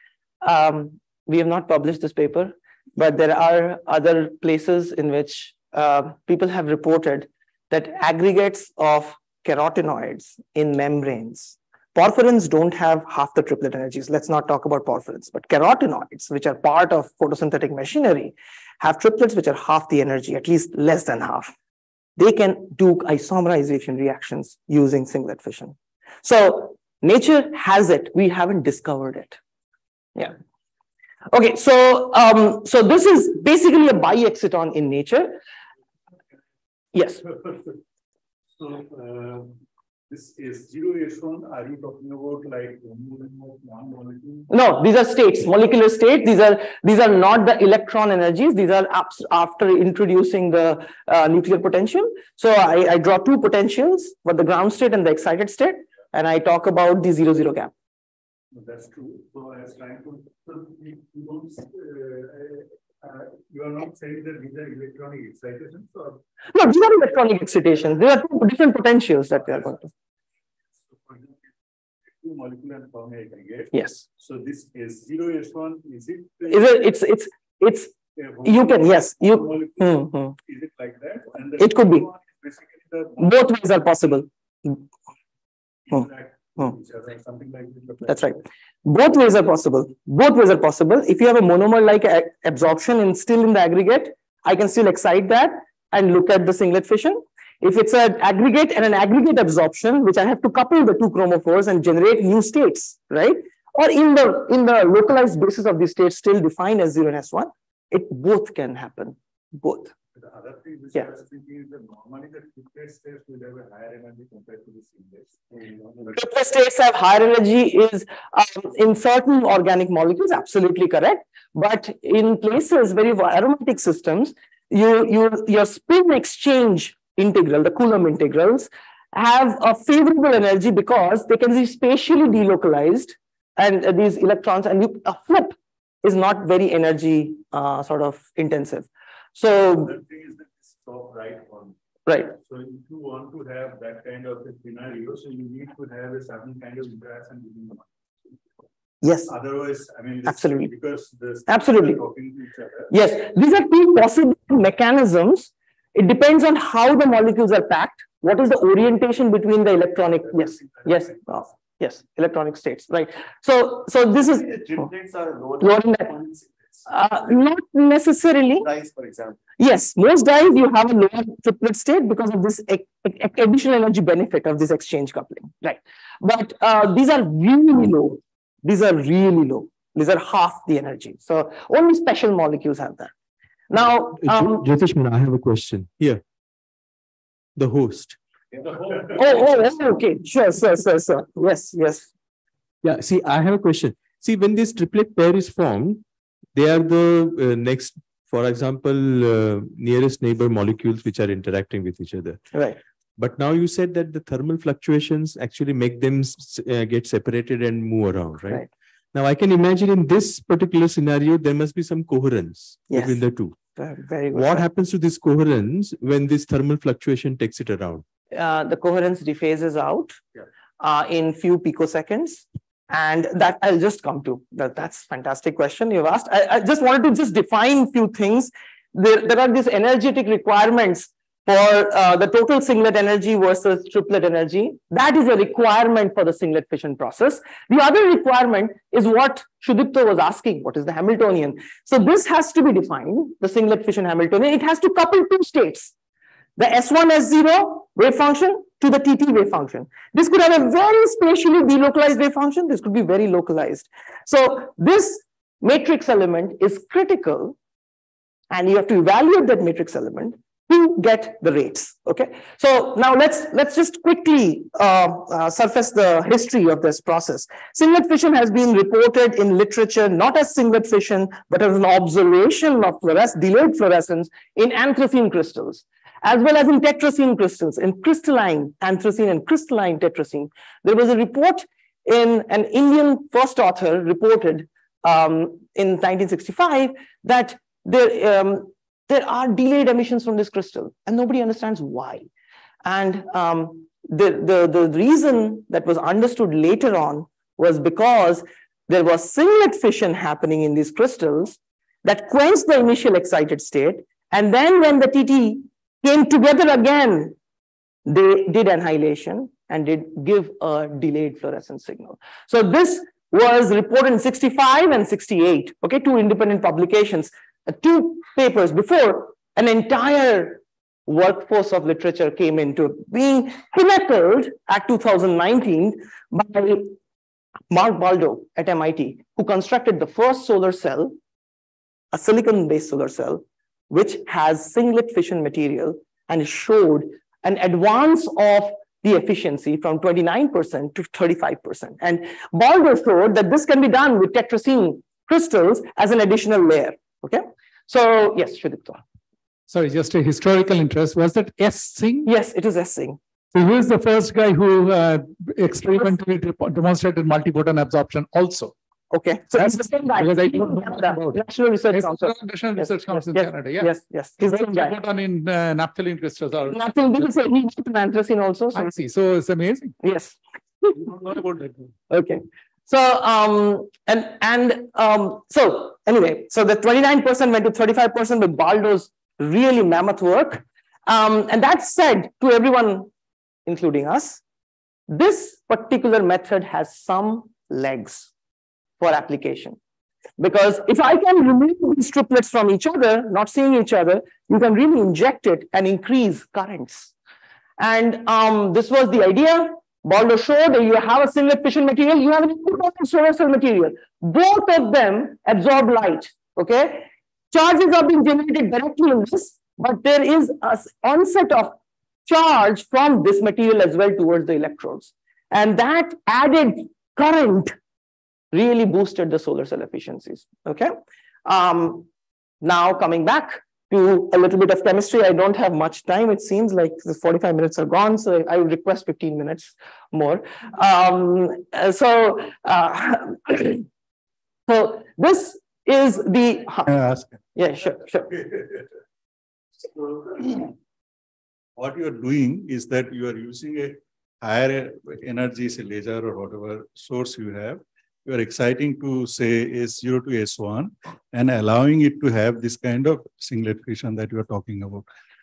Um, we have not published this paper, but there are other places in which uh, people have reported that aggregates of carotenoids in membranes. Porphyrins don't have half the triplet energies. Let's not talk about porphyrins, but carotenoids, which are part of photosynthetic machinery, have triplets which are half the energy, at least less than half. They can do isomerization reactions using singlet fission. So nature has it. We haven't discovered it. Yeah. Okay, so um, so this is basically a bi-exciton in nature. Yes. So, uh, this is zero one, are you talking about like one molecule? No, these are states, molecular states. These are these are not the electron energies. These are after introducing the uh, nuclear potential. So I, I draw two potentials, but the ground state and the excited state, and I talk about the zero zero gap. That's true. So I was trying to, so you don't, uh, uh, you are not saying that these are electronic excitations or? No, these are electronic excitations. There are two different potentials that we are going to. So for example, Two molecular aggregate. Yes. So this is zero S one, is it? Is it? It's it's it's. You can yes. You. Molecule, hmm. Is it like that? It could be. second one is Basically. Both ways are possible. Hmm. Hmm. with each other, Something like. this. That's right. Both ways are possible. Both ways are possible. If you have a monomer like absorption and still in the aggregate, I can still excite that and look at the singlet fission. If it's an aggregate and an aggregate absorption, which I have to couple the two chromophores and generate new states, right? Or in the in the localized basis of these states still defined as zero and S1, it both can happen. Both. The other thing which Yeah. I was thinking is that normally the states will have a higher energy compared to the singlets. Triplet states have higher energy is um, in certain organic molecules, absolutely correct. But in places where you have aromatic systems, you, you, your spin exchange integral, the Coulomb integrals, have a favorable energy because they can be spatially delocalized and uh, these electrons and you, a flip is not very energy uh, sort of intensive. So, Other thing is that top right one. right, So if you want to have that kind of a scenario, so you need to have a certain kind of interaction between them. yes. Otherwise, I mean. Absolutely. Because the. Absolutely. Talking to each other. Yes, these are two possible mechanisms. It depends on how the molecules are packed. What is the orientation between the electronic? Yes, yes, uh, yes, electronic states, right? So, so this is Triplets are lower. Lower than than that. one singlets. uh, not necessarily. Dice, for example. Yes, most dyes you have a lower triplet state because of this additional energy benefit of this exchange coupling, right? But uh, these are really low. These are really low. These are half the energy. So only special molecules have that. Now, um, Jyotishman, I have a question here. The host. oh, oh, oh, okay, sure, sure, sure, sure. Yes, yes. Yeah, see, I have a question. See, when this triplet pair is formed, they are the uh, next, for example, uh, nearest neighbor molecules which are interacting with each other. Right. But now you said that the thermal fluctuations actually make them uh, get separated and move around, right? Right. Now I can imagine in this particular scenario, there must be some coherence Yes. between the two. Very good. What happens to this coherence when this thermal fluctuation takes it around? uh, the coherence dephases out Yeah. uh, in few picoseconds. And that I'll just come to. That, that's fantastic question you've asked. I, I just wanted to just define a few things. There, there are these energetic requirements for uh, the total singlet energy versus triplet energy. That is a requirement for the singlet fission process. The other requirement is what Shudipto was asking, what is the Hamiltonian? So this has to be defined, the singlet fission Hamiltonian. It has to couple two states, the S1, S0 wave function to the TT wave function. This could have a very spatially delocalized wave function. This could be very localized. So this matrix element is critical and you have to evaluate that matrix element to get the rates. Okay, so now let's let's just quickly uh, uh, surface the history of this process. Singlet fission has been reported in literature not as singlet fission but as an observation of fluores delayed fluorescence in anthracene crystals as well as in tetracene crystals, in crystalline anthracene and crystalline tetracene. There was a report in an Indian first author reported um, in 1965 that there, um, there are delayed emissions from this crystal and nobody understands why. And um, the, the, the reason that was understood later on was because there was singlet fission happening in these crystals that quenched the initial excited state. And then when the TT came together again, they did annihilation and did give a delayed fluorescence signal. So this was reported in 65 and 68, okay, two independent publications, uh, two papers before an entire workforce of literature came into being pinnacled at 2019 by Marc Baldo at MIT, who constructed the first solar cell, a silicon-based solar cell, which has singlet fission material and showed an advance of the efficiency from 29% to 35%. And Baldo showed that this can be done with tetracene crystals as an additional layer. Okay. So yes, Shudipto. Sorry, just a historical interest. Was that S Singh? Yes, it is S-Singh. So who is the first guy who uh, experimentally de- demonstrated multi-photon absorption also? Okay. So That's he's the same guy. because I don't know The about. National Research Yes, Council. National Yes, Research Council yes, in Canada, yeah. Yes, yes. He's the same guy. Photon in uh, naphthalene crystals are. Nothing, this is a he worked in anthracene also. So I see. So it's amazing. yes. You don't know about that. Okay. So um and and um so anyway, so the 29% went to 35% with Baldo's really mammoth work. Um, and that said to everyone, including us, this particular method has some legs for application. Because if I can remove these triplets from each other, not seeing each other, you can really inject it and increase currents. And um, this was the idea. Baldo showed that you have a singlet fission material, you have an independent solar cell material. Both of them absorb light. Okay. Charges are being generated directly in this, but there is an onset of charge from this material as well towards the electrodes. And that added current really boosted the solar cell efficiencies. Okay. Um, now coming back to a little bit of chemistry, I don't have much time. It seems like the 45 minutes are gone, so I would request 15 minutes more. Um, so, uh, so this is the yeah, sure, sure. So, What you are doing is that you are using a higher energy, say laser or whatever source you have. You are exciting to say S0 to S1 and allowing it to have this kind of singlet fission that you are talking about.